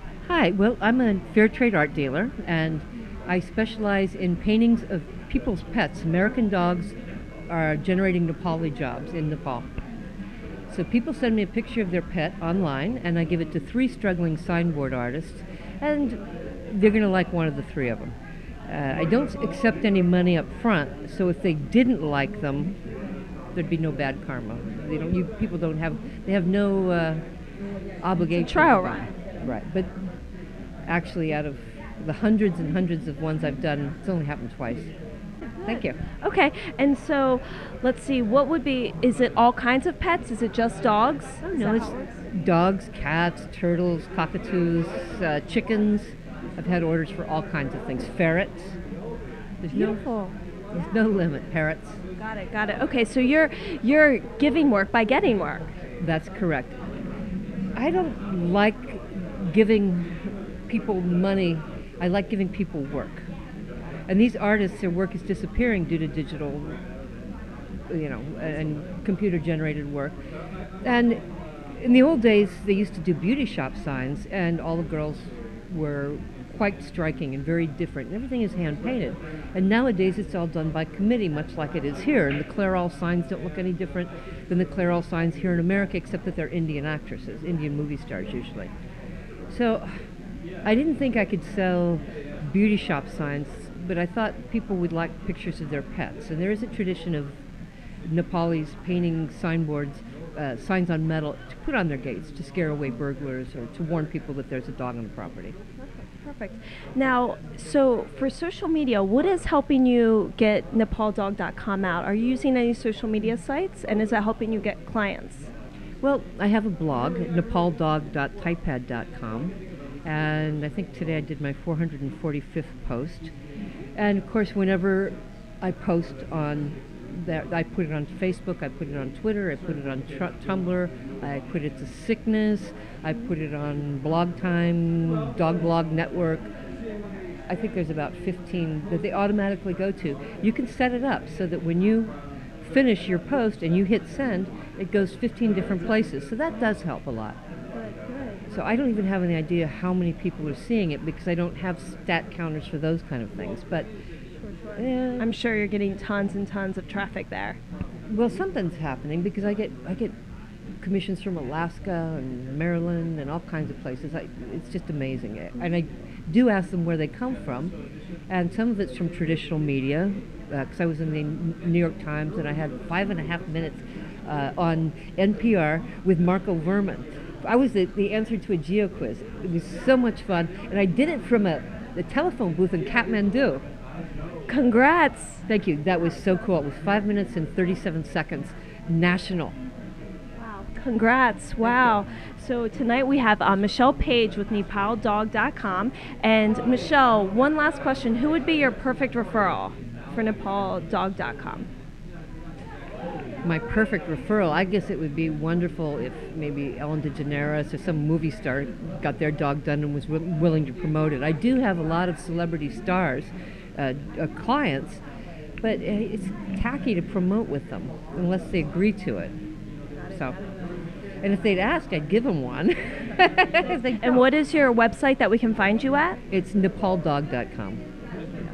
Hi, well, I'm a fair trade art dealer, and I specialize in paintings of people's pets. American dogs are generating Nepali jobs in Nepal. So people send me a picture of their pet online, and I give it to three struggling signboard artists, and they're going to like one of the three of them. Uh, I don't accept any money up front, so if they didn't like them, there'd be no bad karma. They don't. You people don't have. They have no uh, obligation. trial run. Right, but actually, out of the hundreds and hundreds of ones I've done, it's only happened twice. Thank you. Okay, and so let's see, what would be, is it all kinds of pets? Is it just dogs? Is No, it's how it works? dogs, cats, turtles, cockatoos, uh, chickens. I've had orders for all kinds of things. Ferrets. There's no, Beautiful. there's no limit. Parrots. Got it, got it. Okay, so you're you're giving work by getting work. That's correct. I don't like giving people money. I like giving people work. And these artists, their work is disappearing due to digital, you know, and computer generated work. And in the old days, they used to do beauty shop signs, and all the girls were quite striking and very different. And everything is hand painted. And nowadays, it's all done by committee, much like it is here. And the Clairol signs don't look any different than the Clairol signs here in America, except that they're Indian actresses, Indian movie stars usually. So I didn't think I could sell beauty shop signs, but I thought people would like pictures of their pets. And there is a tradition of Nepalis painting signboards, uh, signs on metal to put on their gates to scare away burglars or to warn people that there's a dog on the property. Perfect. Now, so for social media, what is helping you get NepalDog.com out? Are you using any social media sites, and is that helping you get clients? Well, I have a blog, nepaldog.typepad.com, and I think today I did my 445th post. And of course, whenever I post on that, I put it on Facebook, I put it on Twitter, I put it on tr- Tumblr, I put it to Sickness, I put it on Blog Time, Dog Blog Network. I think there's about 15 that they automatically go to. You can set it up so that when you finish your post and you hit send, it goes 15 different places. So that does help a lot. So I don't even have any idea how many people are seeing it because I don't have stat counters for those kind of things. But I'm sure you're getting tons and tons of traffic there. well, something's happening because I get I get commissions from Alaska and Maryland and all kinds of places. I, it's just amazing, and I do ask them where they come from, and some of it's from traditional media. Because I was in the New York Times and I had five and a half minutes uh, on NPR with Marco Werman. I was the, the answer to a geo quiz. It was so much fun, and I did it from a the telephone booth in Kathmandu. Congrats. Thank you. That was so cool. It was five minutes and 37 seconds. National. Wow. Congrats. Wow. So tonight we have uh, Michelle Page with NepalDog.com. And Michelle, one last question. Who would be your perfect referral for NepalDog.com? My perfect referral. I guess it would be wonderful if maybe Ellen DeGeneres or some movie star got their dog done and was wi- willing to promote it. I do have a lot of celebrity stars, uh, uh, clients, but uh, it's tacky to promote with them unless they agree to it. So, and if they'd ask, I'd give them one. And what is your website that we can find you at? It's nepaldog.com.